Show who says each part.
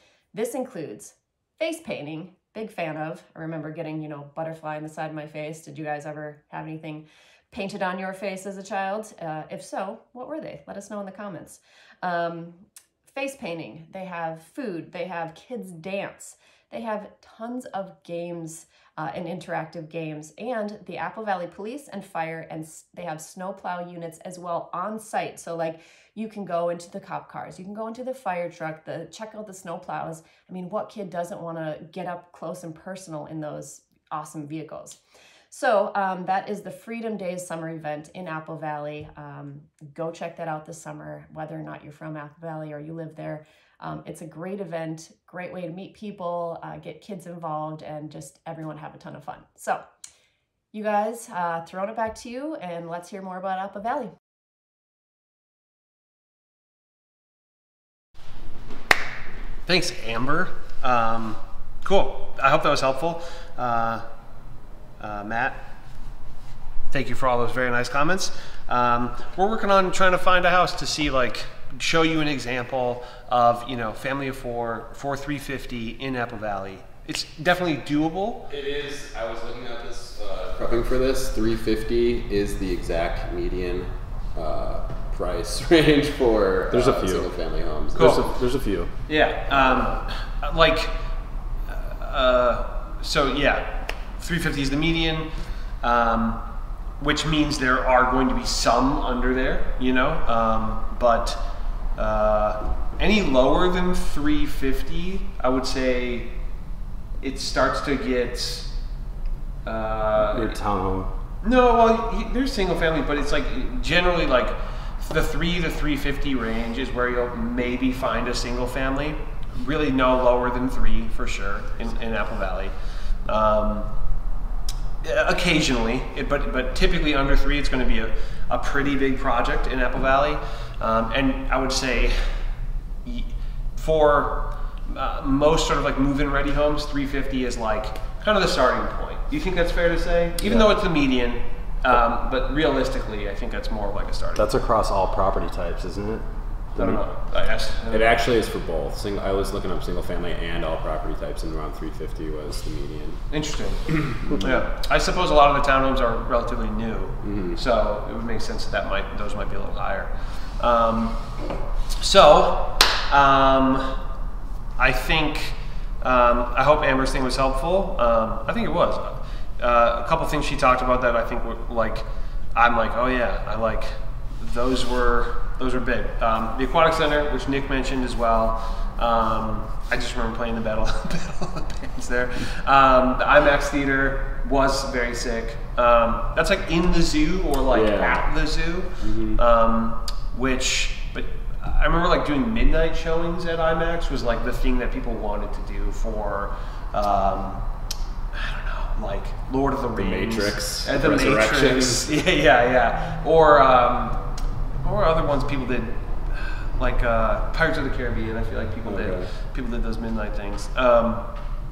Speaker 1: This includes face painting, big fan of. I remember getting, you know, butterfly on the side of my face. Did you guys ever have anything painted on your face as a child? Uh, if so, what were they? Let us know in the comments. Um, face painting, they have food, they have kids dance, they have tons of games uh, and interactive games, and the Apple Valley Police and Fire, and they have snowplow units as well on site. So, like, you can go into the cop cars, you can go into the fire truck, the check out the snowplows. I mean, what kid doesn't want to get up close and personal in those awesome vehicles? So um, that is the Freedom Days summer event in Apple Valley. Um, go check that out this summer, whether or not you're from Apple Valley or you live there. Um, it's a great event, great way to meet people, uh, get kids involved, and just everyone have a ton of fun. So, you guys, uh, throwing it back to you, and let's hear more about Apple Valley.
Speaker 2: Thanks, Amber. Um, cool. I hope that was helpful. Uh, uh, Matt, thank you for all those very nice comments. Um, we're working on trying to find a house to see like show you an example of you know family of four for 350 in Apple Valley. It's definitely doable.
Speaker 3: It is. I was looking at this, uh, prepping for this. 350 is the exact median uh, price range for
Speaker 4: There's a
Speaker 3: uh,
Speaker 4: few.
Speaker 3: single family homes.
Speaker 2: Cool.
Speaker 4: There's a, there's a few.
Speaker 2: Yeah. Um, like, uh, so yeah, 350 is the median, um, which means there are going to be some under there, you know, um, but uh, any lower than 350, I would say it starts to get. Uh,
Speaker 4: Your townhome.
Speaker 2: no, well, there's single family, but it's like generally like the three to three fifty range is where you'll maybe find a single family. Really, no lower than three for sure in, in Apple Valley. Um, occasionally, it, but but typically under three, it's going to be a, a pretty big project in Apple Valley, um, and I would say for uh, most sort of like move-in ready homes, 350 is like kind of the starting point. Do you think that's fair to say? Even though it's the median, um, but realistically, I think that's more of like a starting.
Speaker 4: That's across all property types, isn't it?
Speaker 2: I don't know. I guess.
Speaker 3: It actually is for both. Single, I was looking up single family and all property types, and around 350 was the median.
Speaker 2: Interesting. yeah, I suppose a lot of the townhomes are relatively new, so it would make sense that, that might those might be a little higher. Um, so, um, I think um, I hope Amber's thing was helpful. Um, I think it was. Uh, a couple things she talked about that I think were like I'm like, oh yeah, I like those were those are big. Um, the aquatic center, which Nick mentioned as well. Um, I just remember playing the battle, battle of the bands there. Um, the IMAX theater was very sick. Um, that's like in the zoo or like
Speaker 3: Yeah.
Speaker 2: at the zoo, um, which. But I remember like doing midnight showings at IMAX was like the thing that people wanted to do for. Um, I don't know, like Lord of the Rings,
Speaker 3: Matrix,
Speaker 2: and the
Speaker 3: Resurrections.
Speaker 2: Matrix, yeah, yeah, yeah, or um, or other ones people did, like uh, Pirates of the Caribbean. I feel like people did people did those midnight things. Um,